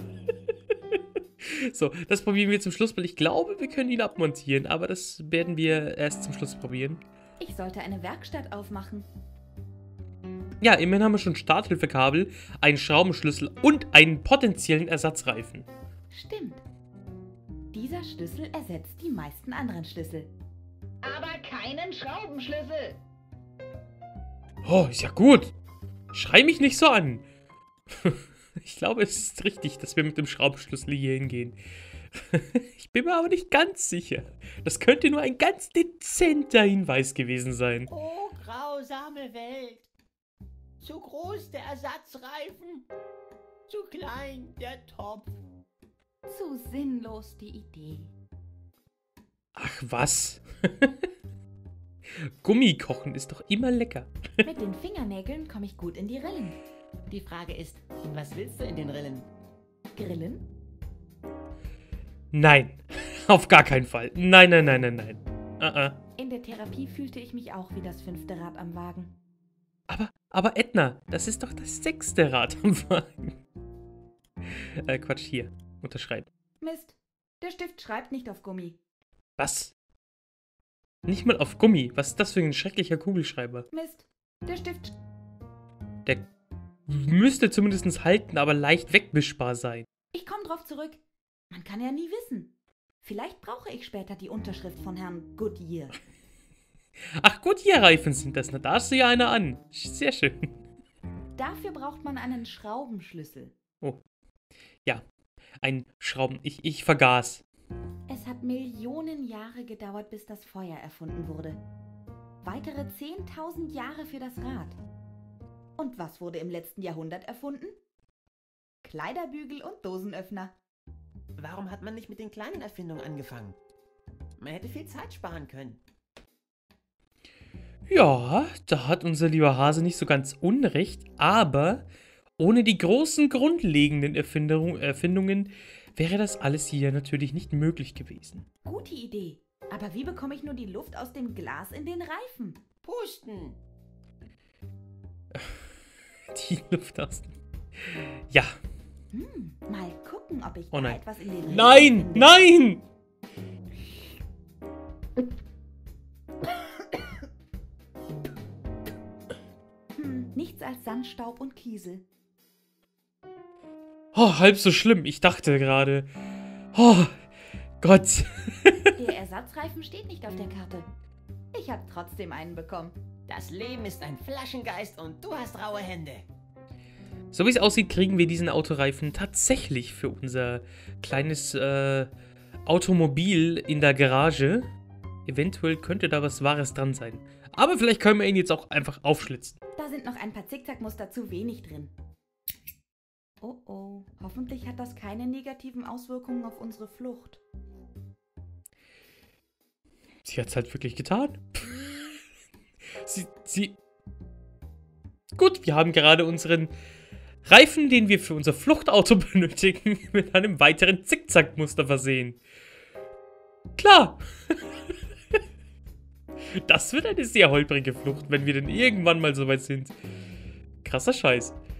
So, das probieren wir zum Schluss, weil ich glaube, wir können ihn abmontieren. Aber das werden wir erst zum Schluss probieren. Ich sollte eine Werkstatt aufmachen. Ja, immerhin haben wir schon Starthilfekabel, einen Schraubenschlüssel und einen potenziellen Ersatzreifen. Stimmt. Dieser Schlüssel ersetzt die meisten anderen Schlüssel. Aber keinen Schraubenschlüssel. Oh, ist ja gut. Schrei mich nicht so an. Ich glaube, es ist richtig, dass wir mit dem Schraubenschlüssel hier hingehen. Ich bin mir aber nicht ganz sicher. Das könnte nur ein ganz dezenter Hinweis gewesen sein. Oh, grausame Welt. Zu groß der Ersatzreifen, zu klein der Topf. Zu sinnlos die Idee. Ach was? Gummikochen ist doch immer lecker. Mit den Fingernägeln komme ich gut in die Rillen. Die Frage ist, was willst du in den Rillen? Grillen? Nein, auf gar keinen Fall. Nein, nein, nein, nein, nein. Uh -uh. In der Therapie fühlte ich mich auch wie das fünfte Rad am Wagen. Aber, aber Edna, das ist doch das sechste Rad am Wagen. Äh, Quatsch, hier. Unterschreiben. Mist. Der Stift schreibt nicht auf Gummi. Was? Nicht mal auf Gummi. Was ist das für ein schrecklicher Kugelschreiber? Mist. Der Stift. Der müsste zumindest halten, aber leicht wegwischbar sein. Ich komme drauf zurück. Man kann ja nie wissen. Vielleicht brauche ich später die Unterschrift von Herrn Goodyear. Ach gut, hier Reifen sind das. Na, da hast du ja eine an. Sehr schön. Dafür braucht man einen Schraubenschlüssel. Oh. Ja. Ein Schrauben. Ich, ich vergaß. Es hat Millionen Jahre gedauert, bis das Feuer erfunden wurde. Weitere 10.000 Jahre für das Rad. Und was wurde im letzten Jahrhundert erfunden? Kleiderbügel und Dosenöffner. Warum hat man nicht mit den kleinen Erfindungen angefangen? Man hätte viel Zeit sparen können. Ja, da hat unser lieber Hase nicht so ganz unrecht, aber ohne die großen grundlegenden Erfindung, Erfindungen wäre das alles hier natürlich nicht möglich gewesen. Gute Idee. Aber wie bekomme ich nur die Luft aus dem Glas in den Reifen? Pusten! Die Luft aus. Ja. Hm, mal gucken, ob ich Oh nein. etwas in den Rillen Nein, finde. nein! Hm, nichts als Sandstaub und Kiesel. Oh, halb so schlimm. Ich dachte gerade. Oh, Gott. Der Ersatzreifen steht nicht auf der Karte. Ich habe trotzdem einen bekommen. Das Leben ist ein Flaschengeist und du hast raue Hände. So wie es aussieht, kriegen wir diesen Autoreifen tatsächlich für unser kleines äh, Automobil in der Garage. Eventuell könnte da was Wahres dran sein. Aber vielleicht können wir ihn jetzt auch einfach aufschlitzen. Da sind noch ein paar Zickzackmuster zu wenig drin. Oh oh, hoffentlich hat das keine negativen Auswirkungen auf unsere Flucht. Sie hat es halt wirklich getan. sie, sie. Gut, wir haben gerade unseren Reifen, den wir für unser Fluchtauto benötigen, mit einem weiteren Zickzackmuster versehen. Klar. das wird eine sehr holprige Flucht, wenn wir denn irgendwann mal so weit sind. Krasser Scheiß.